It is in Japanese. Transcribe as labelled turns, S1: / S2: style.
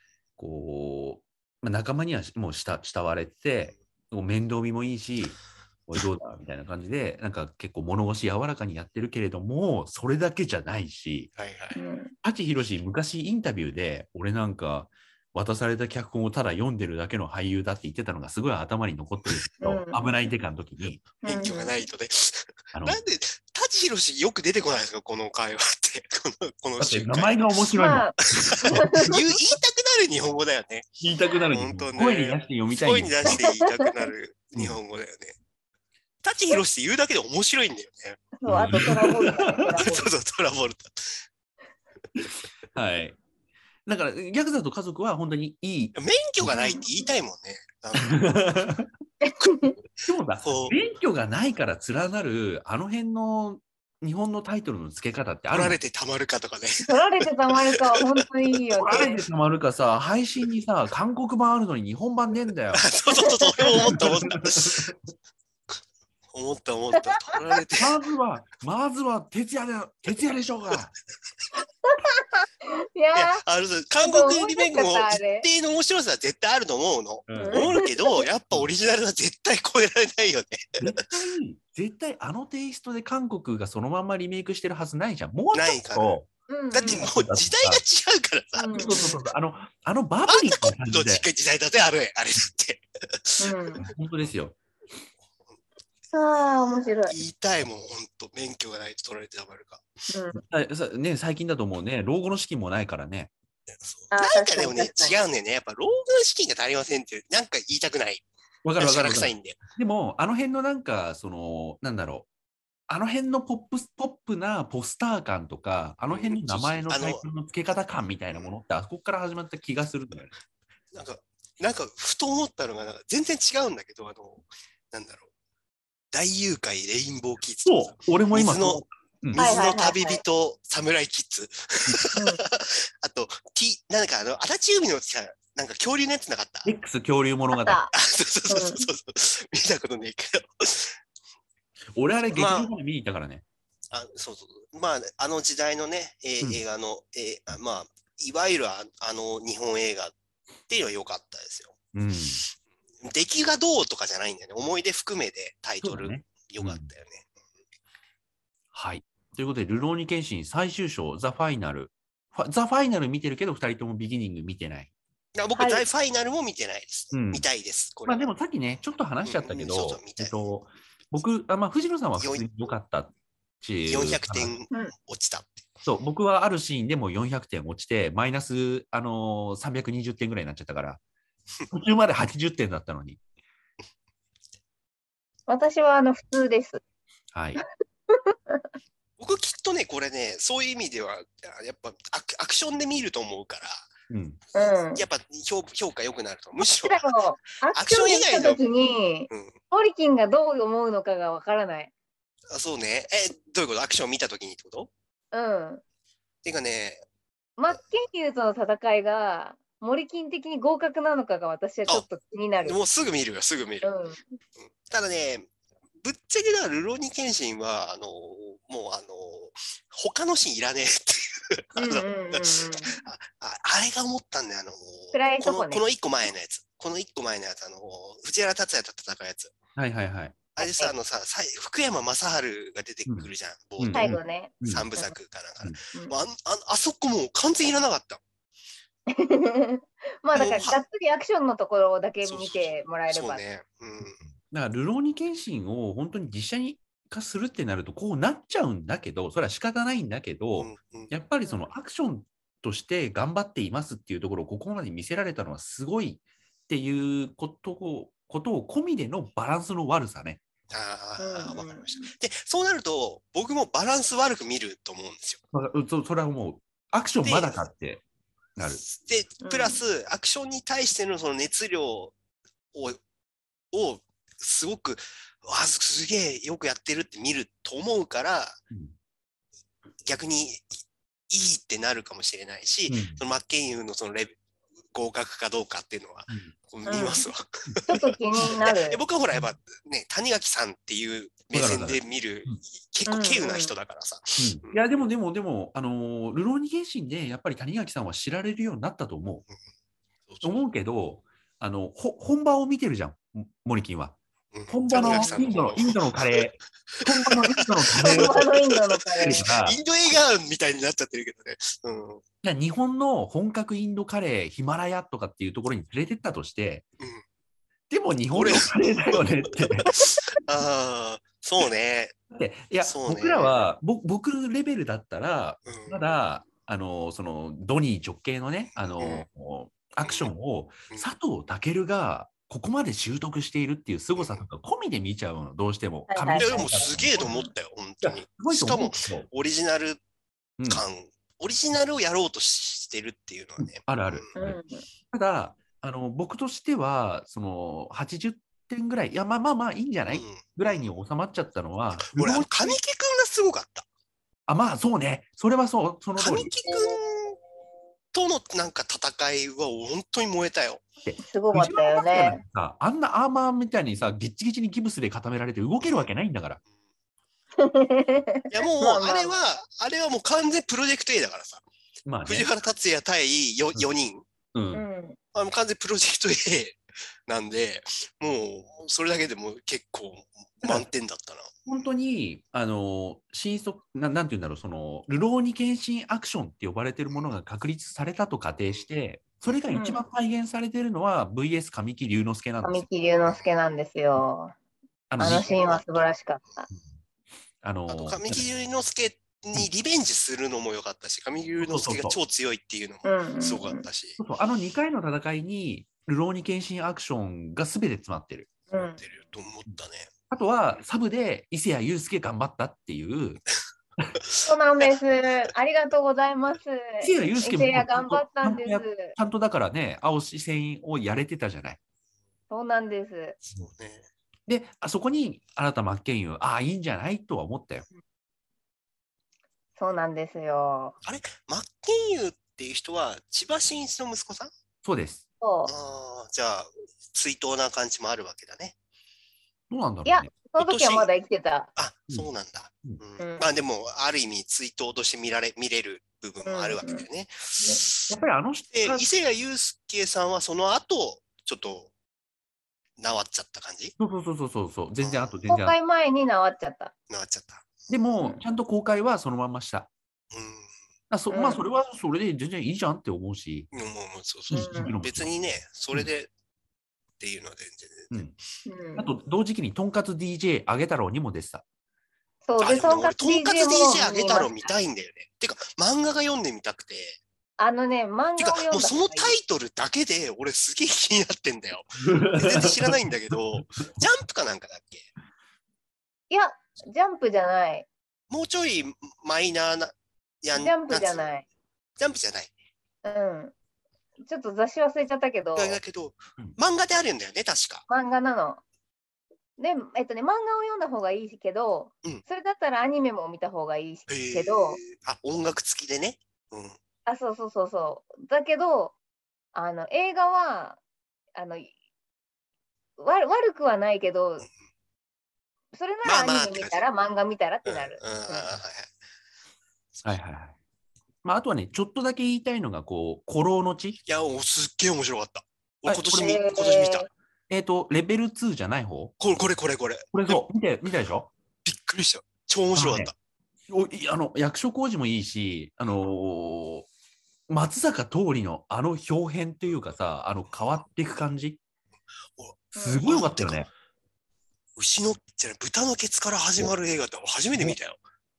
S1: こう、まあ、仲間にはもう慕慕われててこう面倒見もいいし「おいどうだ?」みたいな感じでなんか結構物腰柔らかにやってるけれどもそれだけじゃないし
S2: はいは
S3: う
S2: い。
S3: ん、
S1: 舘ひろし昔インタビューで俺なんか渡された脚本をただ読んでるだけの俳優だって言ってたのがすごい頭に残ってるんですけど、
S3: うん
S1: 危ないデカの時に
S2: 免許がないとね。
S1: あのだ
S2: なんで、舘ひろしよく出てこないですか、この会話って。 この、この
S1: って
S2: 瞬
S1: 名
S2: 間
S1: 前が面白いもん、
S3: まあ、
S2: 言う言いたくなる日本語だよね。
S1: 言いたくなる
S2: 本当ね
S1: 声に出して読みたい
S2: 声
S1: ん
S2: に
S1: だ
S2: 出して言いたくなる日本語だよね。舘ひろしって言うだけで面白いんだよね。
S3: そう、あとトラボルタ。トラボルタ
S2: そうそう、トラボルタ。
S1: はいだからヤクザと家族は本当にいい
S2: 免許がないって言いたいもんね。 なんか
S1: でもさ
S2: こう
S1: 免許がないから連なるあの辺の日本のタイトルの付け方ってある
S2: 取ら
S1: の
S2: れてたまるかとかね。
S3: 取られてたまるかは本当にいいよ
S1: 取られ
S3: ね。
S1: てたまるかさ配信にさ韓国版あるのに日本版ねえんだよ
S2: そうそうそう、俺も思った思った。思った 思った。取られて。
S1: まずは、まずは徹夜で、徹夜でしょうが。
S3: い
S2: いや
S3: や、
S2: あのさ韓国リメイクも一定の面白さは絶対あると思うの。
S3: ん
S2: 思うけど、やっぱオリジナルは絶対超えられないよね。
S1: 絶対、絶対あのテイストで韓国がそのまんまリメイクしてるはずないじゃん。もうちょ
S2: な
S1: っ
S2: いから
S1: と。
S3: うん、
S2: だってもう時代が違うからさ。
S3: うん
S1: そうそうそう、あの、あのバブリーな感
S2: どっ
S1: じで
S2: ち。か時代だぜ、あれ、あれだって。
S3: うん、
S1: 本当ですよ。
S3: ああ、面白い。
S2: 言いたいもん、ほんと。免許がないと取られてたまるか。
S3: うん、
S1: ささね、最近だともうね、老後の資金もないからね。
S2: そう
S3: あー
S2: なんかでもね、
S3: 確かに
S2: 違うんだよね。やっぱ老後の資金が足りませんって、なんか言いたくない。
S1: わかるわか
S2: 力
S1: るわか
S2: 臭
S1: る。
S2: いんだよ。
S1: でも、あの辺のなんか、その、なんだろう。あの辺のポップスポップなポスター感とか、あの辺の名前の
S2: うんそう
S1: タ
S2: そうあ
S1: イ
S2: の
S1: トルの付け方感みたいなものって、あそこから始まった気がするんだよね。
S2: なんか、なんか、ふと思ったのが、なんか全然違うんだけど、あの、なんだろう。大誘拐レインボーキッズと
S1: そ
S2: かさ。
S1: う、俺も今
S2: 水の
S1: うん
S3: はい
S2: 水の旅人、侍キッズ。 あと、T、なんかあの、足立海のさ、なんか恐竜のやつなかった。
S1: X 恐竜物
S3: あ
S1: 語
S3: っ。た
S2: あそうそうそうそうそう。見たことねえけど。
S1: 俺あれ劇
S2: まあ
S1: 場まで見に行ったからね。
S2: あそうそう。まあ、あの時代のね、えー
S1: うん
S2: 映画の、えーあまあ、いわゆるああの日本映画っていうのは良かったですよ。
S1: うん。
S2: 出来がどうとかじゃないんだよね。思い出含めてタイ
S1: そ
S2: ト
S1: うだ
S2: ル
S1: ね。
S2: 良かったよね。
S1: はい。ということで、ルローニケンシン最終章、ザ・ファイナル。ファザ・ファイナル見てるけど、2人ともビギニング見てない。
S2: だから僕、
S3: はい
S2: 大ファイナルも見てないです。
S1: うん
S2: 見たいです。これ
S1: まあでもさっきね、ちょっと話しちゃったけ
S2: うんそう
S1: ど
S2: そう見、た
S1: え
S2: い
S1: っと、僕、あまあ、藤野さんは普通に良かったっていう話。
S2: 400点落ちたって。
S1: そう、僕はあるシーンでも400点落ちて、マイナス、あのー、320点ぐらいになっちゃったから、途中まで80点だったのに。
S3: 私はあの普通です。
S1: はい。
S2: 僕きっとね、これね、そういう意味では、あやっぱアクアクションで見ると思うから、
S1: うん。
S3: うん。
S2: やっぱ評評価良くなると思う。むし
S3: だ
S2: ろ、
S3: からもうアクションで見たときに
S2: うん、
S3: ホリキンがどう思うのかがわからない。
S2: あそうね。え、どういうことアクション見たときにってこと
S3: うん。
S2: てかね、
S3: マッケンユーとの戦いが、森金的に合格なのかが私はちょっと気になる。
S2: もうすぐ見るよ、すぐ見
S3: う
S2: る。
S3: ん。
S2: ただね、ぶっちゃけだ、ルローニケンシンは、あの、もうあの、他のシーンいらね
S3: う
S2: え
S3: ん
S2: っていうう。あ
S3: ん
S2: の
S3: うんうん。
S2: ああれが思ったんだよ、あの、
S3: 暗いと
S2: こ
S3: こ
S2: の
S3: ね
S2: この一個前のやつ。この一個前のやつ、あの、藤原竜也と戦うやつ。
S1: はいはいはい。
S2: あれさ、あのさ、さい福山雅治が出てくるじゃん、冒
S1: うん
S2: 頭
S3: 最後ね。
S1: うん
S2: 三部作かなんかね
S3: うん
S2: もうあんあんあそこもう完全いらなかった。
S3: まあだから、がっつりアクションのところだけ見てもらえれ
S2: そう
S3: ば。
S2: ね。うん。
S1: だから、ルローニケンシンを本当に実写に化するってなると、こうなっちゃうんだけど、それは仕方ないんだけど、
S2: うんうん
S1: やっぱりそのアクションとして頑張っていますっていうところをここまで見せられたのはすごいっていうことを、ことを込みでのバランスの悪さね。
S2: ああ、
S3: うんうん
S2: わかりました。で、そうなると、僕もバランス悪く見ると思うんですよ。
S1: まあそそれはもう、アクションまだかってなる。
S2: で、プラス、アクションに対してのその熱量を、をすごく、わあ、すげえよくやってるって見ると思うから、
S1: うん
S2: 逆にいいってなるかもしれないし、
S1: うん
S2: そのマッケンユーのそのレベ合格かどうかっていうのは、こう見ますわ。
S3: ちょっと気になる
S2: え。僕はほら、やっぱね、谷垣さんっていう目線で見る
S1: うん、
S2: 結構稀有な人だからさ。
S1: うんいやでもでもでも、あのールローニケンシンでやっぱり谷垣さんは知られるようになったと思う。と思うけど、あのほ本場を見てるじゃん、モモリキンは。
S2: うん
S1: 本場の
S2: 谷垣さん
S1: インドのインドのカレー、本場のインドのカレーを
S3: あのインド
S1: 見
S3: のカレ
S1: てる
S3: ー。
S1: から、い
S2: インド映画みたいになっちゃってるけどね。うん。 うん
S1: や日本の本格インドカレー、ヒマラヤとかっていうところに連れてったとして、でも日本のカレーだよねって。
S2: ああ、そうね。
S1: だっていや、
S2: そうね
S1: 僕らは、ぼ僕レベルだったら、
S2: うん
S1: ただ、あのそのドニー直系のね、あのアクションを
S2: うん
S1: 佐藤健がここまで習得しているっていう凄さとか込みで見ちゃうの、どうしても。
S3: はい
S1: 神
S3: はい
S1: 々し
S2: や、で
S1: い
S2: もすげえと思ったよ、本
S1: い
S2: 当
S1: や
S2: に
S1: す。ごいと
S2: しか
S1: 思う
S2: も、オリジナル
S1: うん
S2: 感、オリジナルをやろうとしてるっていうのはね。
S1: あるある。
S3: うん。
S1: ただあの、僕としては、その80点ぐらい、いや、まあまあまあいいんじゃ
S2: う
S1: ない
S2: ん
S1: ぐらいに収まっちゃったのは、ル
S2: 俺、あの
S1: ロー
S2: 神木くんがすごかった。
S1: あ、まあそうね、それはそう、その通
S2: 神
S1: り。
S2: 木くんとのなんか戦いは本当に燃えたよ。
S3: すごかったよ
S1: 藤原竜也なん
S3: ね。
S1: てさあんなアーマーみたいにさ、ギッチギチにギブスで固められて動けるわけないんだから。
S2: いや、もう、
S3: まあまあ
S2: あれは、あれはもう完全プロジェクト A だからさ。
S1: まあね
S2: 藤。原達也対 4, 四人。
S1: う
S3: うんん。
S2: あの完全プロジェクト A なんで、もうそれだけでも結構満点だったな。
S1: 本当に、あの、新卒、ななんて言うんだろう、その、流浪に献身アクションって呼ばれてるものが確立されたと仮定して、それが一番再現されてるのは、VS 神木隆之介なんです
S3: 神
S1: よ。
S3: 木隆之介なんですよ。
S1: あの
S3: あのシーンは素晴らしかった。
S1: あの
S2: あと神木隆之介にリベンジするのも良かったし、神木隆之介が超強いっていうのも
S3: うん、うん。
S2: すごかったし、
S1: そうそうあの2回の戦いに、流浪に献身アクションが全て詰まってる。
S3: う
S2: 思
S3: ん
S2: ってると思ったね。
S1: あとは、サブで伊勢谷友介頑張ったっていう、
S3: そうなんです。ありがとうございます。
S1: せいやゆうすけも
S3: せいや頑張ったんで
S1: ちゃ
S3: す
S1: んと。ちゃんとだからね、青し戦をやれてたじゃない。
S3: そうなんです。
S2: そうね。
S1: で、あそこに新田真剣佑、ああ、いいんじゃないとは思ったよ。
S3: そうなんですよ。
S2: あれマッケンユーっていう人は千葉真一の息子さん
S1: そうです。
S3: そう
S2: ああ、じゃあ、追悼な感じもあるわけだね。
S1: どうなんだ
S3: い
S1: ろ
S3: や
S1: うね。、
S3: その時はまだ生きてた。
S2: あ、
S1: うん
S2: そうなんだ。
S1: うん
S2: うん
S3: うん
S2: まあでも、ある意味、追悼として見られ、見れる部分もあるわけだよね。
S1: やっぱりあの人
S2: で
S1: が、
S2: 伊勢谷友介さんはその後、ちょっと、なわっちゃった感じ
S1: そうそうそうそうそう、全然あと全
S3: 公
S1: 然後
S3: 開前になわっちゃった。
S2: なわっちゃった。
S1: でも、ちゃんと公開はそのまんました。
S2: う
S1: あそ
S3: うん
S1: まあ、それはそれで全然いいじゃんって思うし、
S2: ん。もう、もう、そうそうそう。
S3: うん
S2: 別にね、それで、っていうのは全然。
S1: うん、
S3: うん
S1: あと同時期にとんかつ DJ あげ太郎にも出て た。
S3: そう
S2: あ、
S3: で、
S2: で
S3: と
S2: も
S3: ん
S2: ね
S3: か
S2: 俺、
S3: つ
S2: とんかつ DJ あげたろ
S3: 見
S2: 見
S3: ました
S2: いんだよね。てか、漫画が読んでみたくて。
S3: あのね、漫画を
S2: てか、
S3: 読んだ
S2: もうそのタ
S3: イ
S2: イトルだけで、俺すげえ気になってんだよ。全然知らないんだ けど、ジャンプかなんかだっけ
S3: いや、ジャンプじゃない。
S2: もうちょいマイナーな、
S3: ジ
S2: やん
S3: ャンプじゃ
S2: んつうの
S3: ない。
S2: ジャンプじゃない。
S3: うん。ちょっと雑誌忘れちゃったけど、
S2: だけど
S1: うん、
S2: 漫画であるんだよね、確か。
S3: 漫画なの。で、えっとね、漫画を読んだ方がいいけど、
S2: うん
S3: それだったらアニメも見た方がいい
S2: へー
S3: けど、
S2: あ、音楽付きでね。うん。
S3: あ、そうそうそうそう。だけど、あの映画はあのわ悪くはないけど、それな
S2: まあま
S3: ら
S2: あ
S3: アニメ見たら、漫画見たらってなる。
S2: うんうんうんは
S1: はい
S2: い
S1: はいはい。まあ、あとはね、ちょっとだけ言いたいのが、こう、古老の地。
S2: いや、おすっげえ面白かった。
S1: は
S2: 俺
S1: い
S2: 今年見、
S3: えー
S2: 今年見た。
S1: えっ、と、レベル2じゃない方
S2: これ、これ、これ、これ。
S1: これそう、見て、見たでしょ
S2: びっくりしたよ。超面白かっ
S1: おいあの役所広司もいいし、あのー松坂桃李のあの表変というかさ、あの変わっていく感じ、すごいよかったよね。
S2: た。牛の、じゃない、豚のケツから始まる映画って俺初めて見たよ。